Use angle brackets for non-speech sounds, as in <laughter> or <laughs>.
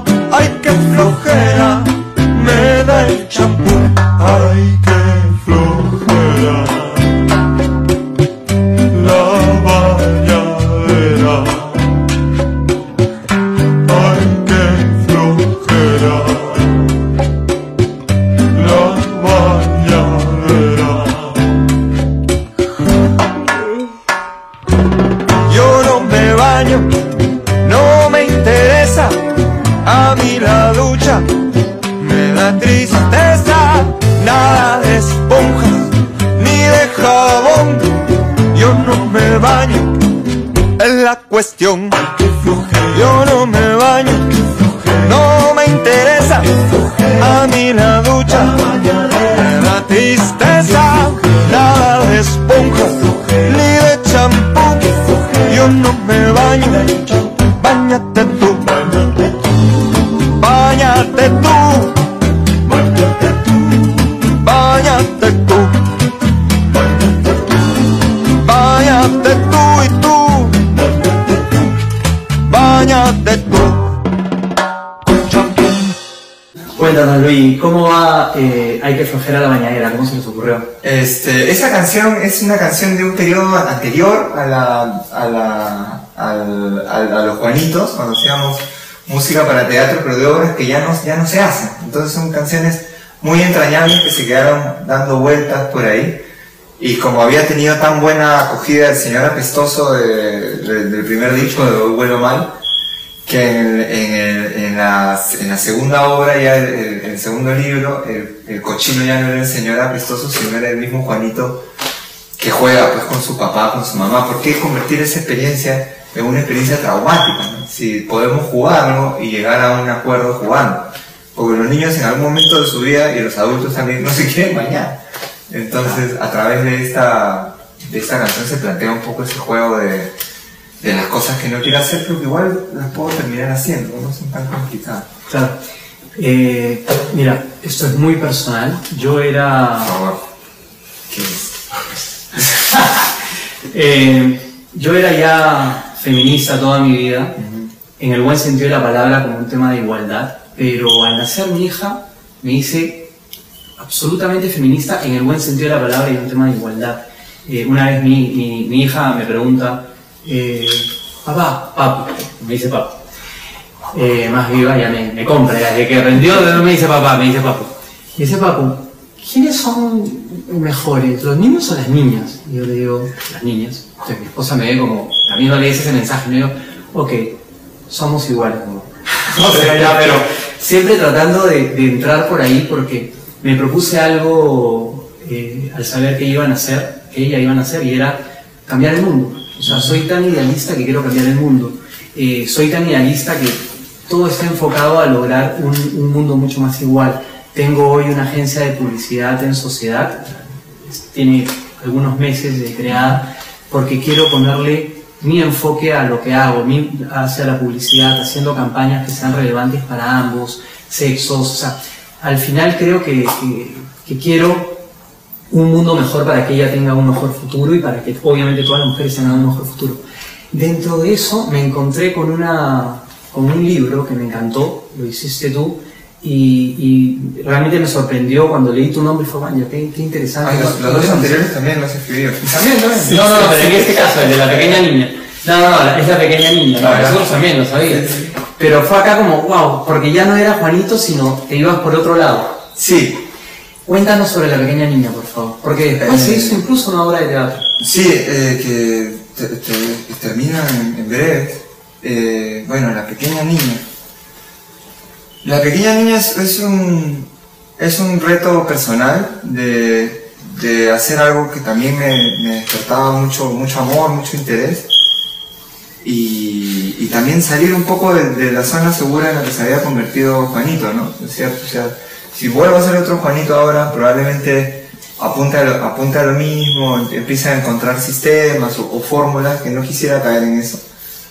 La ducha me da tristeza Nada de esponjas ni de jabón Yo no me baño es la cuestión. Yo no me baño, no me interesa. A mí la ducha me da tristeza. Nada de esponja ni de champú. Yo no me baño, bañate tú. Bañate tú. Bañate tú. Bañate tú y tú. Bañate tú. Cuéntanos Luis, ¿cómo va eh, Hay que flojera la bañadera? ¿Cómo se les ocurrió? Este, esa canción es una canción de un periodo anterior a la, a la, al- al- a los Juanitos, cuando hacíamos música para teatro, pero de obras que ya no, ya no se hacen. Entonces son canciones muy entrañables que se quedaron dando vueltas por ahí. Y como había tenido tan buena acogida el señor apestoso de- de- del primer disco de Vuelo Mal, que en, en el- en la, en la segunda obra, ya el, el- el segundo libro, el cochino ya no era el señor apestoso, sino era el mismo Juanito que juega pues con su papá, con su mamá. ¿Por qué convertir esa experiencia en una experiencia traumática? no? Si podemos jugarlo y llegar a un acuerdo jugando. Porque los niños en algún momento de su vida y los adultos también no <laughs> se quieren bañar. Entonces, a través de esta, de esta canción se plantea un poco ese juego de, de las cosas que no quiero hacer, pero que igual las puedo terminar haciendo, no son tan complicadas. Claro. Eh, mira, esto es muy personal. Yo era... Por favor. ¿Qué es? <laughs> Eh, yo era ya feminista toda mi vida. en el buen sentido de la palabra como un tema de igualdad, pero al nacer mi hija me hice absolutamente feminista en el buen sentido de la palabra y en un tema de igualdad. Eh, una vez mi, mi- mi hija me pregunta, eh, papá, papu, me dice papu, eh, más viva ya me, me compra, ya desde que rendió no me dice papá, me dice papu. Me dice papu, ¿quiénes son mejores, los niños o las niñas? Y yo le digo, las niñas. Mi esposa me ve como, también no le dice ese mensaje, me digo, ok, somos iguales, <laughs> siempre tratando de, de entrar por ahí porque me propuse algo eh, al saber que iban a hacer, que ella iban a hacer, y era cambiar el mundo. O sea, soy tan idealista que quiero cambiar el mundo. Eh, soy tan idealista que todo está enfocado a lograr un, un mundo mucho más igual. Tengo hoy una agencia de publicidad en sociedad, tiene algunos meses de creada, porque quiero ponerle mi enfoque a lo que hago, hacia la publicidad, haciendo campañas que sean relevantes para ambos sexos. O sea, al final creo que, que- que quiero un mundo mejor para que ella tenga un mejor futuro y para que obviamente todas las mujeres tengan un mejor futuro. Dentro de eso me encontré con, una, con un libro que me encantó, lo hiciste tú, y, y realmente me sorprendió cuando leí tu nombre y fue, "Vaya, qué, qué interesante. Ay, los, los dos anteriores también los escribió. También, <laughs> también. No, no, no, pero en este caso, el de la pequeña niña. No, no, no, es la pequeña niña, no, Ah, nosotros también lo sabías. Pero fue acá como, wow, porque ya no era Juanito, sino te ibas por otro lado. Sí, Cuéntanos sobre la pequeña niña, por favor. Porque después Eh, se hizo incluso una obra de teatro. Sí, eh, que te- termina en, en breve. Eh, bueno, la pequeña niña. La pequeña niña es, un, es un reto personal de, de hacer algo que también me, me despertaba mucho, mucho amor, mucho interés. Y, y también salir un poco de, de la zona segura en la que se había convertido Juanito, ¿no? Es cierto, o sea, si vuelvo a ser otro Juanito ahora, probablemente apunta a lo, apunta a lo mismo, empieza a encontrar sistemas o, o fórmulas que no quisiera caer en eso.